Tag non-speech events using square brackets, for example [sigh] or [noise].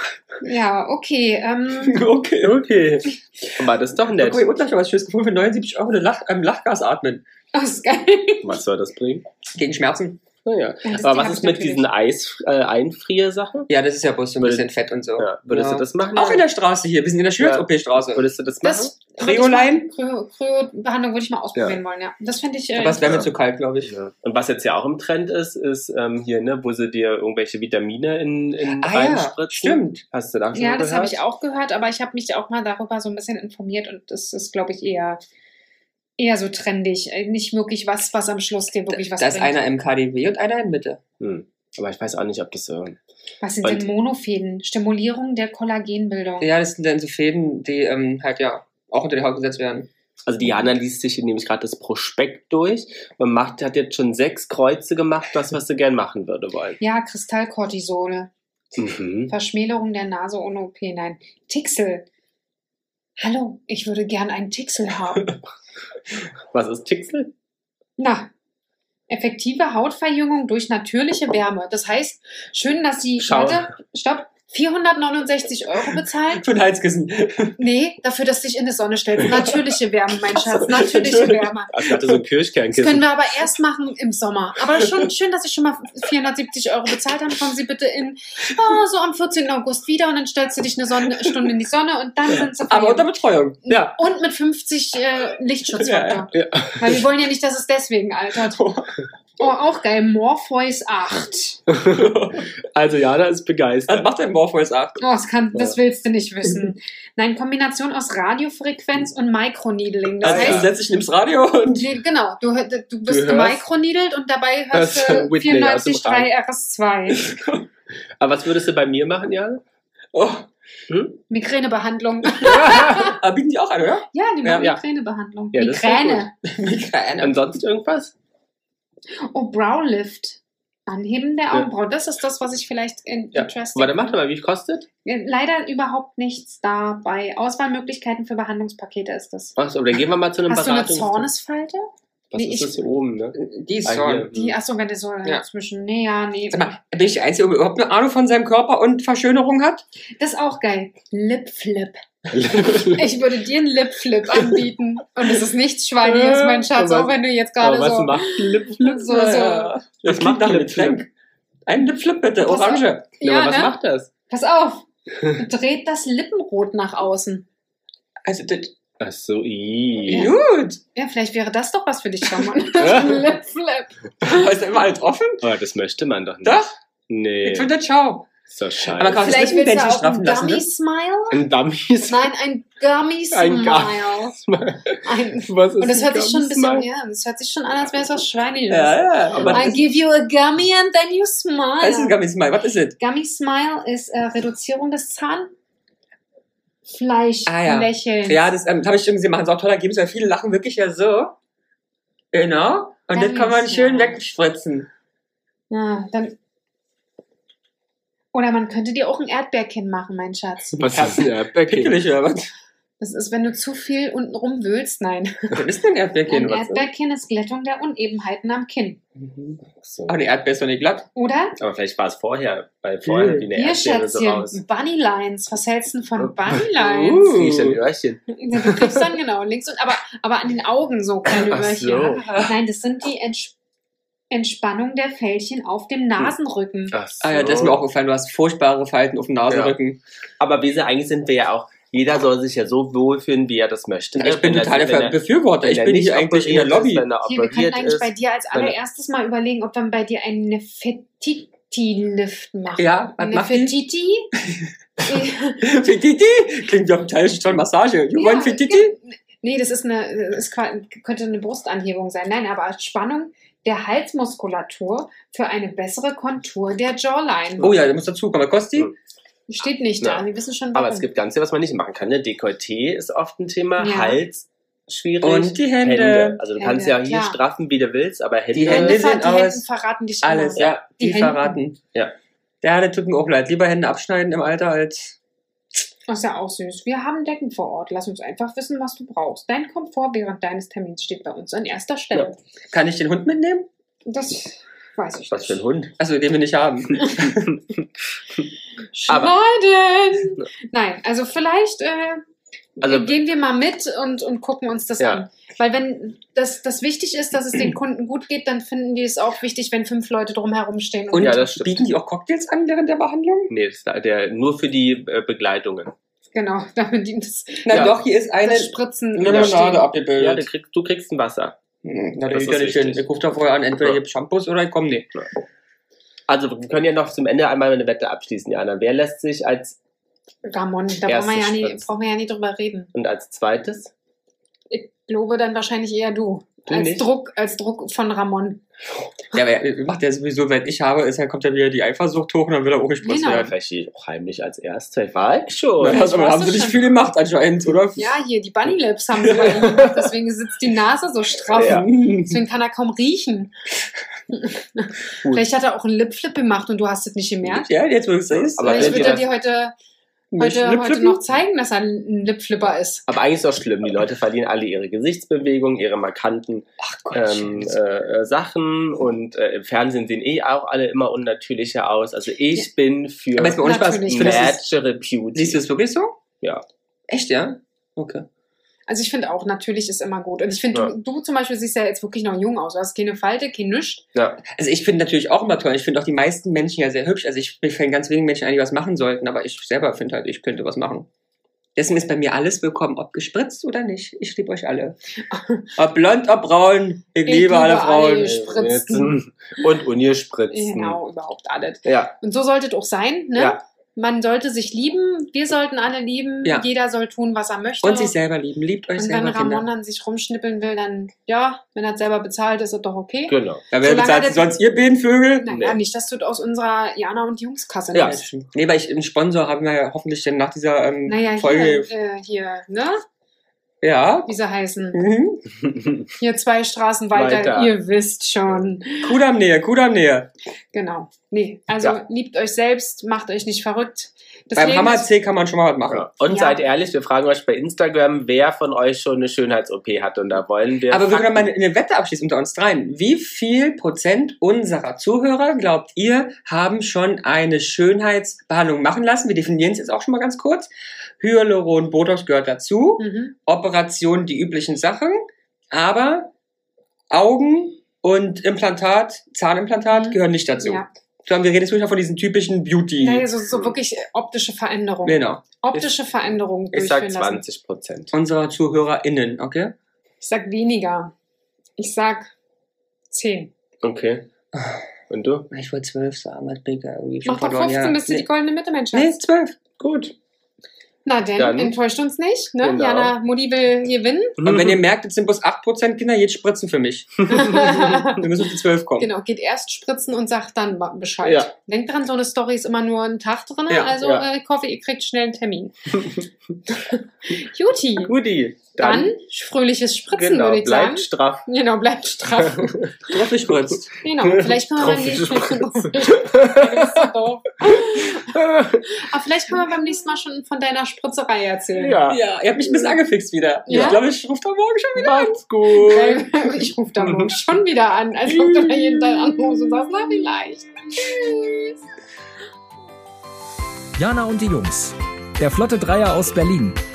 ja, okay, ähm, [laughs] [laughs] Okay. Okay. Aber das ist doch nett. Okay, und noch was Schönes gefunden für 79 Euro eine Lach, ähm, Lachgas atmen. oh, ist geil. Was soll das bringen? Gegen Schmerzen. Naja. Und das- die Aber was hab ist ich mit natürlich. diesen Eis äh, Einfriersachen? Ja, das ist ja bloß so ein Würde- bisschen fett und so. Ja. Würdest Ja. du das Genau. machen? Auch in der Straße hier. Wir sind in der Schmerz-OP-Straße. Würdest du das machen? Das Creoline? Kryo- Kryo-Behandlung würde ich mal ausprobieren wollen, ja. Das fände ich, äh, Aber es wäre mir Ja. zu kalt, glaube ich. Ja. Und was jetzt ja auch im Trend ist, ist ähm, hier, ne, wo sie dir irgendwelche Vitamine in, in Ah rein ja, spritzen. stimmt. Hast du da schon ja, mal das gehört? habe ich auch gehört, aber ich habe mich auch mal darüber so ein bisschen informiert und das ist, glaube ich, eher, eher so trendig. Äh, Nicht wirklich was, was am Schluss dir wirklich was Da ist bringt. einer im KDW und einer in Mitte. Hm. Aber ich weiß auch nicht, ob das so. was sind und- denn Monofäden? Stimulierung der Kollagenbildung. Ja, das sind dann so Fäden, die ähm, halt ja auch unter die Haut gesetzt werden. Also die Jana liest sich nämlich gerade das Prospekt durch und macht, hat jetzt schon sechs Kreuze gemacht, das, was sie gern machen würde wollen. Ja, Kristallkortisone. Mhm. Verschmälerung der Nase ohne OP. Nein. Tixel. Hallo, ich würde gern einen Tixel [laughs] haben. Was ist Tixel? Na. Effektive Hautverjüngung durch natürliche Wärme. Das heißt, schön, dass Sie. Schau. Warte, stopp. 469 Euro bezahlen? Für ein Heizkissen. Nee, dafür, dass du dich in die Sonne stellst. Natürliche Wärme, mein Schatz. Natürliche natürlich. Wärme. Also ich hatte so ein Das können Kirschkernkissen. wir aber erst machen im Sommer. Aber schon schön, dass ich schon mal 470 Euro bezahlt habe. Kommen Sie bitte in oh, so am 14. August wieder und dann stellst du dich eine Sonne, Stunde in die Sonne und dann sind sie Aber unter verjüngt. Betreuung. Ja. Und mit 50 äh, Lichtschutzfaktor. Ja, ja. Weil wir wollen ja nicht, dass es deswegen altert. Oh, auch geil. Morpheus 8. [laughs] Also Jana ist Was begeistert. macht denn Morpheus 8? Oh, das, kann, das willst du nicht wissen. Nein, Kombination aus Radiofrequenz und Microneedling. Das Also heißt, ich setze dich ins Radio und Nee, genau, du, hör- du bist Du hörst- micronedelt und dabei Hörst hörst du Whitney also aus dem 94,3 RS2. Aber was würdest du bei mir machen, Jana? oh, Migränebehandlung. da bieten die auch an, oder? Ja, die Ja, machen ja. Migränebehandlung. Ja, das ist ja Migräne. Migräne. Und sonst irgendwas? Oh, Browlift. Anheben der Ja. Augenbrauen. Das ist das, was ich vielleicht in Ja. interesting Warte, mach doch mal, wie viel kostet? finde. Leider überhaupt nichts dabei. Auswahlmöglichkeiten für Behandlungspakete ist das. Achso, dann gehen wir mal zu einem Hast du eine Beratungs- Zornesfalte? Was Nee, ist ich- das hier oben, ne? Die ist Ah, schon. Die, achso, wenn der so Ja. zwischen. Nee, ja, nee. Sag mal, bin ich der Einzige, der überhaupt eine Ahnung von seinem Körper und Verschönerung hat? Das ist auch geil. Lipflip. hier. Ich würde dir einen Lipflip anbieten. Und es ist nichts Schweiniges, mein Schatz, Aber- auch wenn du jetzt gerade Aber was so. macht ein [laughs] Lipflip? So, so. Das Was klingt macht nach ein einem Lipflip? Flank. Ein Lipflip bitte, Pass auf. orange. Ja, Ja, aber was ne? macht das? Pass auf! Dreht das Lippenrot nach außen. Also, das, Ach so, i. gut. Ja, vielleicht wäre das doch was für dich, [laughs] Schamann. Ja. Lipflip. Aber ist da immer alles offen? Aber Oh, das möchte man doch nicht. Doch, Nee, ich finde das schau. ist doch Aber scheiße. kann- Vielleicht willst du Lippenbändchen auch einen straffen lassen, ne? Gummy-Smile? Ein Dummy ist [laughs] Nein, ein Ein Gummy-Smile. mal. Ein Was ist Und das ein hört sich schon ein bisschen, Gummismile? ja, das hört sich schon an, als wäre es was Schweiniges. Ja, ja, aber I das, give you a gummy and then you das ist smile. gar nicht mal. Was ist es? Gummy Smile ist äh, Reduzierung des Zahnfleischlächelns. Ah, ja. Ja, das ähm, habe ich schon gesehen, machen sie auch toll ergeben, weil viele lachen wirklich ja so. Genau. Und das Gummis, kann man schön ja. wegspritzen. Ja, dann. Oder man könnte dir auch ein Erdbeerkinn machen, mein Schatz. Was ist ein Erdbeerkind? Pickelig oder was? Das ist, wenn du zu viel unten rumwühlst. Nein. Was ist denn Ein Erdbeerkinn? Was? Erdbeerkinn ist Glättung der Unebenheiten am Kinn. Mhm. Ach so. Ach, die Erdbeer ist doch nicht glatt. Oder? Aber vielleicht war es vorher, weil vorher Hier, wie Hm. eine Hier, Erdbeere so Schätzchen, raus. Bunny Lines. Was hältst du denn Oh. von Bunny Lines? Uh. Riecht ein Öhrchen. [laughs] Du kriegst dann genau links und aber, aber an den Augen so kleine Ach so. Öhrchen. Nein, das sind die Ents Entspannung der Fältchen auf dem Nasenrücken. Ach so. Ah ja, das ist mir auch gefallen. Du hast furchtbare Falten auf dem Nasenrücken. Aber wir sind, eigentlich sind wir ja auch Jeder soll sich ja so wohlfühlen, wie er das möchte. ne? Ich bin Wenn er- totaler wenn Ver- er- Befürworter. wenn Ich er bin nicht hier eigentlich in der operiert ist, Lobby. Wenn er Hier, wir können operiert eigentlich ist, bei dir als allererstes mal überlegen, ob wir bei dir einen Nefertiti-Lift machen. Ja, was macht die? [laughs] Nefertiti? Fititi? Klingt wie auf dem Teilchen schon Massage. You Ja, want Fititi? nee, das ist eine, es könnte eine Brustanhebung sein. Nein, aber als Spannung der Halsmuskulatur für eine bessere Kontur der Jawline. Oh ja, da muss dazu kommen. Kosti? Steht nicht Ja. da. Wir wissen schon, warum. aber es gibt ganz viel, was man nicht machen kann. Ne? Dekolleté ist oft ein Thema, Ja. Hals schwierig. Und die Hände. Also du Hände, kannst ja hier klar. straffen, wie du willst, aber Hände. Die die Hände, Hände sind die Hände aus. verraten dich Alles, immer. ja. Die Die, Hände. verraten. Ja. Ja, das tut mir auch leid. Lieber Hände abschneiden im Alter als. Das ist ja auch süß. Wir haben Decken vor Ort. Lass uns einfach wissen, was du brauchst. Dein Komfort während deines Termins steht bei uns an erster Stelle. Kann ich den Hund mitnehmen? Das weiß ich Was für ein nicht. Hund. Also den wir nicht [laughs] haben. Aber- Schneiden! Nein, also vielleicht äh, Also- gehen wir mal mit und, und gucken uns das Ja. an. Weil wenn das, das wichtig ist, dass es den Kunden gut geht, dann finden die es auch wichtig, wenn fünf Leute drumherum stehen. Und Ja, das stimmt. bieten die auch Cocktails an während der Behandlung? Nee, das ist der, nur für die äh, Begleitungen. genau, [laughs] damit die das, Na Ja. doch, hier ist eine das Spritzen Limonade stehen. Ja, du abgebildet. kriegst, du kriegst ein Wasser. Hm, Na, Das das ist ist ja nicht hin. richtig. Ich rufe da vorher an, entweder Ja. ihr habt Shampoos oder ich komme nicht. Also wir können ja noch zum Ende einmal eine Wette abschließen, Jana. Wer lässt sich als Ramon, da brauchen Erste wir, ja nie, Spritzen. brauchen wir ja nie drüber reden. und als zweites? Ich glaube dann wahrscheinlich eher du. Du als nicht? Druck, als Druck von Ramon. Ja, aber er macht ja sowieso, wenn ich habe, ist, dann kommt ja wieder die Eifersucht hoch und dann will er auch gespritzt Genau. Ja, werden. vielleicht gehe ich auch heimlich als erste. War ich schon. Na, Also, Aber haben hast sie du nicht schon- viel gemacht anscheinend, oder? Ja, hier, die Bunny Lips [laughs] haben sie bei ihm gemacht, deswegen sitzt die Nase so straff. Ja. [laughs] Deswegen kann er kaum [laughs] riechen. Vielleicht hat er auch einen Lipflip gemacht und du hast es nicht gemerkt. Ja, jetzt wo du es sagst. Aber Vielleicht wenn wird die er das- dir heute, Mit heute, heute Lipflippen? noch zeigen, dass er ein Lipflipper ist. Aber eigentlich ist das schlimm. Die Leute verlieren alle ihre Gesichtsbewegungen, ihre markanten Ach Gott. ähm, äh, äh, Sachen und äh, im Fernsehen sehen eh auch alle immer unnatürlicher aus. Also ich bin für aber jetzt mal ohne Spaß. Natürlich. Ich finde, das ist, Natural Beauty. siehst du es wirklich so? Ja. Echt, ja? Okay. Also ich finde auch, natürlich ist immer gut. Und ich finde, Ja. du, du zum Beispiel siehst ja jetzt wirklich noch jung aus. Du hast keine Falte, kein Nisch. Also ich finde natürlich auch immer toll. Ich finde auch die meisten Menschen ja sehr hübsch. Also ich mir fällen ganz wenigen Menschen ein, die was machen sollten, aber ich selber finde halt, ich könnte was machen. Deswegen ist bei mir alles willkommen, ob gespritzt oder nicht. Ich liebe [laughs] euch alle. Ob blond, ob braun. Ich, liebe, liebe alle alle. Frauen. Äh, Spritzen. Und Unierspritzen. Genau, überhaupt alles. Ja. Und so sollte es auch sein, ne? Ja. Man sollte sich lieben, wir sollten alle lieben, Ja. jeder soll tun, was er möchte. Und sich selber lieben. Liebt euch Und wenn selber, Ramon Kinder. dann sich rumschnippeln will, dann ja, wenn er es selber bezahlt, ist es doch okay. Genau. Ja, wer Solange bezahlt der- sonst ihr Bienenvögel? Naja, nicht, dass du aus unserer Jana und Jungskasse Ja. nimmst. Nee, weil ich einen Sponsor haben wir ja hoffentlich dann nach dieser ähm, Naja, Folge. hier, äh, hier, ne? Ja. Wie sie heißen. Mhm. Hier zwei Straßen weiter, Weiter. ihr wisst schon. Kudam näher, Kudam näher. Genau. Nee, also Ja. liebt euch selbst, macht euch nicht verrückt. Das Beim Leben Hammer ist- C kann man schon mal was machen. Ja. Und Ja. seid ehrlich, wir fragen euch bei Instagram, wer von euch schon eine Schönheits-OP hat. Und da wollen wir. Aber wir können Fakten- mal eine- eine Wette abschließen unter uns dreien. Wie viel Prozent unserer Zuhörer, glaubt ihr, haben schon eine Schönheitsbehandlung machen lassen? Wir definieren es jetzt auch schon mal ganz kurz. Hyaluron, Botox gehört dazu. Mhm. Operationen, die üblichen Sachen. Aber Augen und Implantat, Zahnimplantat Mhm. gehören nicht Also dazu. Ja. Sondern wir reden jetzt wirklich noch von diesen typischen Beauty. Naja, so, so wirklich äh, optische Veränderungen. Genau. Optische Veränderungen Ich sag durchführen lassen. 20 Prozent. Unserer ZuhörerInnen, okay? Ich sag weniger. Ich sag 10. Okay. Und du? Ich wollte zwölf sagen, was bin ich da irgendwie schon Mach doch verloren, 15, ja. bist du die Nee. goldene Mitte, mein Schatz. Nee, zwölf. Gut. Na denn, Dann- enttäuscht uns nicht. Ne? Genau. Jana Mutti will gewinnen. Und wenn ihr merkt, jetzt sind bloß 8% Kinder, jetzt spritzen [laughs] für mich. Wir müssen auf die 12 kommen. genau, geht erst spritzen und sagt dann ma- Bescheid. Ja. Denkt dran, so eine Story ist immer nur ein Tag drin. Ja, also ja. Äh, ich hoffe, ihr kriegt schnell einen [laughs] Termin. Juti, [laughs] Guti. dann, fröhliches Spritzen, genau, würde ich bleibt sagen. straff. Genau, bleibt [laughs] straff. Drauf gespritzt. Genau, vielleicht können wir beim Drauf nächsten Mal. [laughs] Du bist so [laughs] doof. Aber vielleicht können wir beim nächsten Mal schon von deiner Spritzerei erzählen. ja. Ja, ihr habt mich ein bisschen angefixt wieder. Ja? Ich glaube, ich rufe da morgen schon wieder an. Macht's gut. Weil- Äh, Ich rufe da morgen schon wieder an, als ob du da jeden Tag anrufst und sagst, na [laughs] vielleicht. Tschüss. Jana und die Jungs. Der Flotte Dreier aus Berlin.